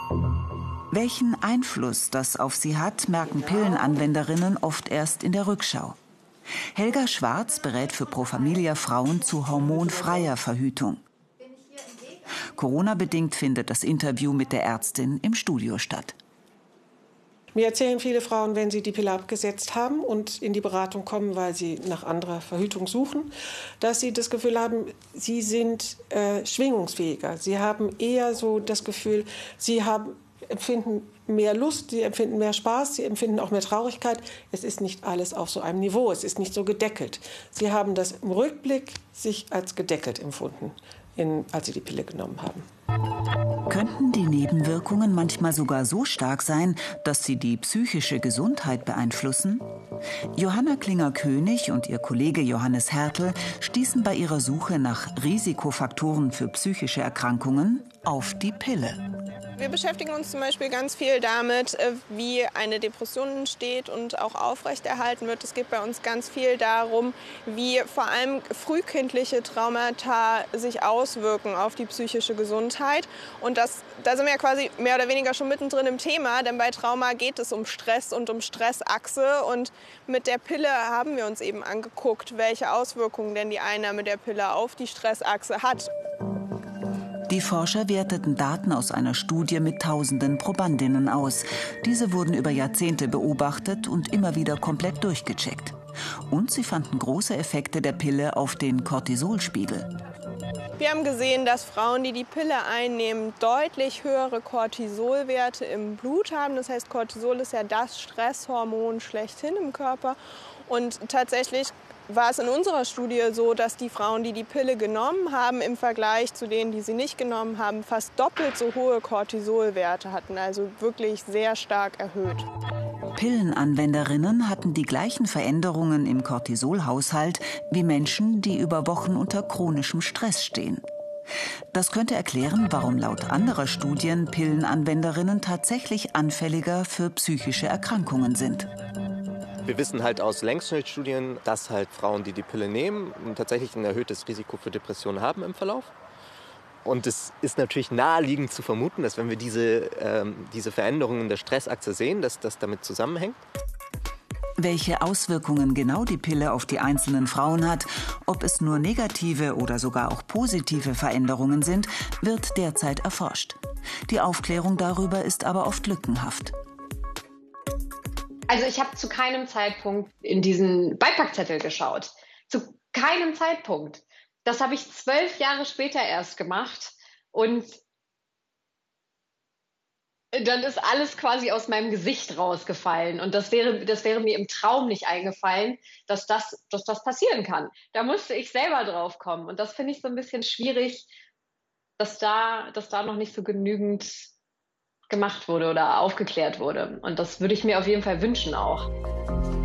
Welchen Einfluss das auf sie hat, merken Pillenanwenderinnen oft erst in der Rückschau. Helga Schwarz berät für Pro Familia Frauen zu hormonfreier Verhütung. Corona-bedingt findet das Interview mit der Ärztin im Studio statt. Mir erzählen viele Frauen, wenn sie die Pille abgesetzt haben und in die Beratung kommen, weil sie nach anderer Verhütung suchen, dass sie das Gefühl haben, sie sind äh, schwingungsfähiger. Sie haben eher so das Gefühl, sie haben, empfinden mehr Lust, sie empfinden mehr Spaß, sie empfinden auch mehr Traurigkeit. Es ist nicht alles auf so einem Niveau, es ist nicht so gedeckelt. Sie haben das im Rückblick sich als gedeckelt empfunden, in, als sie die Pille genommen haben. Könnten die Nebenwirkungen manchmal sogar so stark sein, dass sie die psychische Gesundheit beeinflussen? Johanna Klinger-König und ihr Kollege Johannes Hertel stießen bei ihrer Suche nach Risikofaktoren für psychische Erkrankungen auf die Pille. Wir beschäftigen uns zum Beispiel ganz viel damit, äh, wie eine Depression entsteht und auch aufrechterhalten wird. Es geht bei uns ganz viel darum, wie vor allem frühkindliche Traumata sich auswirken auf die psychische Gesundheit. Und das, da sind wir ja quasi mehr oder weniger schon mittendrin im Thema, denn bei Trauma geht es um Stress und um Stressachse. Und mit der Pille haben wir uns eben angeguckt, welche Auswirkungen denn die Einnahme der Pille auf die Stressachse hat. Die Forscher werteten Daten aus einer Studie mit tausenden Probandinnen aus. Diese wurden über Jahrzehnte beobachtet und immer wieder komplett durchgecheckt. Und sie fanden große Effekte der Pille auf den Cortisolspiegel. Wir haben gesehen, dass Frauen, die die Pille einnehmen, deutlich höhere Cortisolwerte im Blut haben. Das heißt, Cortisol ist ja das Stresshormon schlechthin im Körper. Und tatsächlich war es in unserer Studie so, dass die Frauen, die die Pille genommen haben, im Vergleich zu denen, die sie nicht genommen haben, fast doppelt so hohe Cortisolwerte hatten, also wirklich sehr stark erhöht. Pillenanwenderinnen hatten die gleichen Veränderungen im Cortisolhaushalt wie Menschen, die über Wochen unter chronischem Stress stehen. Das könnte erklären, warum laut anderer Studien Pillenanwenderinnen tatsächlich anfälliger für psychische Erkrankungen sind. Wir wissen halt aus Längsschnittstudien, dass halt Frauen, die die Pille nehmen, tatsächlich ein erhöhtes Risiko für Depressionen haben im Verlauf. Und es ist natürlich naheliegend zu vermuten, dass wenn wir diese, ähm, diese Veränderungen der Stressachse sehen, dass das damit zusammenhängt. Welche Auswirkungen genau die Pille auf die einzelnen Frauen hat, ob es nur negative oder sogar auch positive Veränderungen sind, wird derzeit erforscht. Die Aufklärung darüber ist aber oft lückenhaft. Also ich habe zu keinem Zeitpunkt in diesen Beipackzettel geschaut. Zu keinem Zeitpunkt. Das habe ich zwölf Jahre später erst gemacht. Und dann ist alles quasi aus meinem Gesicht rausgefallen. Und das wäre, das wäre mir im Traum nicht eingefallen, dass das, dass das passieren kann. Da musste ich selber drauf kommen. Und das finde ich so ein bisschen schwierig, dass da, dass da noch nicht so genügend gemacht wurde oder aufgeklärt wurde. Und das würde ich mir auf jeden Fall wünschen auch.